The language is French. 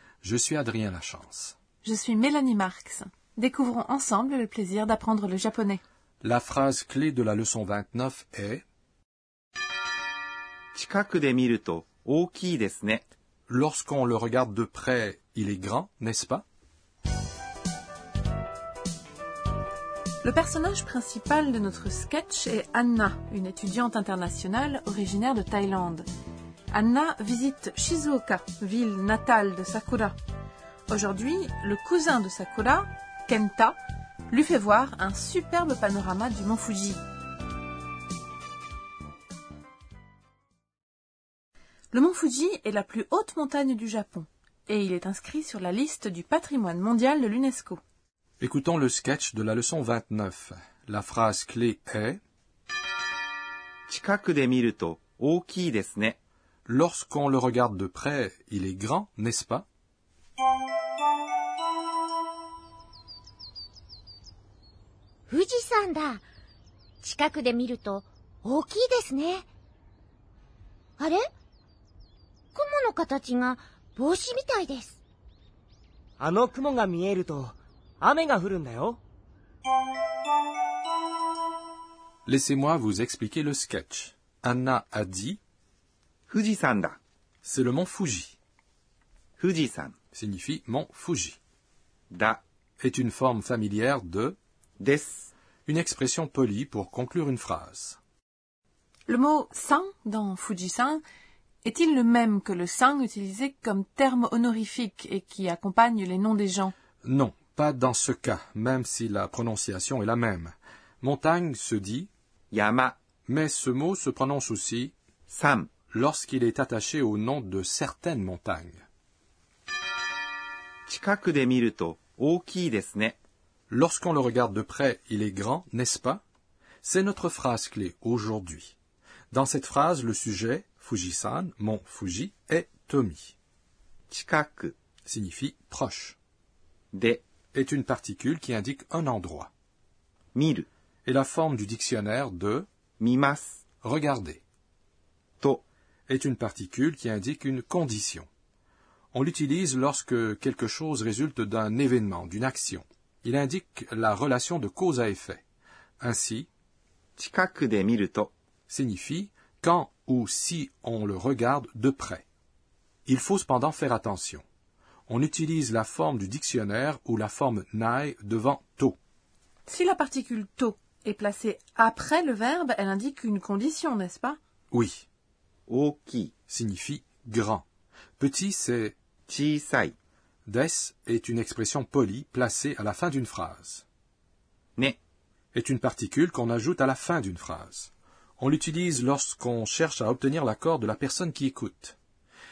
Je suis Adrien Lachance. Je suis Mélanie Marx. Découvrons ensemble le plaisir d'apprendre le japonais. La phrase clé de la leçon 29 est 近くで見ると大きいですね。 Lorsqu'on le regarde de près, il est grand, n'est-ce pas Le personnage principal de notre sketch est Anna, une étudiante internationale originaire de Thaïlande. Anna visite Shizuoka, ville natale de Sakura. Aujourd'hui, le cousin de Sakura, Kenta, lui fait voir un superbe panorama du mont Fuji. Le mont Fuji est la plus haute montagne du Japon et il est inscrit sur la liste du patrimoine mondial de l'UNESCO. Écoutons le sketch de la leçon 29. La phrase clé est 近くで見ると大きいですね。 Lorsqu'on le regarde de près, il est grand, n'est-ce pas 「富士山だ近くで見ると大きいですね」あれ雲の形が帽子みたいですあの雲が見えると雨が降るんだよ。 Laissez-moi vous expliquer le sketch. Anna a dit 富士山だ。 C'est le mont Fuji, 富士山 signifie mont Fuji, だ。 est une forme familière de です。 une expression polie pour conclure une phrase. Le mot san dans Fujisan est-il le même que le san utilisé comme terme honorifique et qui accompagne les noms des gens Non, pas dans ce cas, même si la prononciation est la même. Montagne se dit, 山、 mais ce mot se prononce aussi 山、 lorsqu'il est attaché au nom de certaines montagnes. 近くで見ると大きいですね。 Lorsqu'on le regarde de près, il est grand, n'est-ce pas C'est notre phrase clé aujourd'hui. Dans cette phrase, le sujet, Fujisan, mont Fuji, est Tomi, 近く signifie proche, で est une particule qui indique un endroit, 見る、 et la forme du dictionnaire de 見ます、 regarder. と、 est une particule qui indique une condition. On l'utilise lorsque quelque chose résulte d'un événement, d'une action. Il indique la relation de cause à effet. Ainsi, 近くで見ると signifie quand ou si on le regarde de près. Il faut cependant faire attention. On utilise la forme du dictionnaire ou la forme nai devant to. Si la particule to est placée après le verbe, elle indique une condition, n'est-ce pas Oui, 大きい、 signifie grand. Petit, c'est 小さい、 des est une expression polie placée à la fin d'une phrase. ね、 est une particule qu'on ajoute à la fin d'une phrase. On l'utilise lorsqu'on cherche à obtenir l'accord de la personne qui écoute.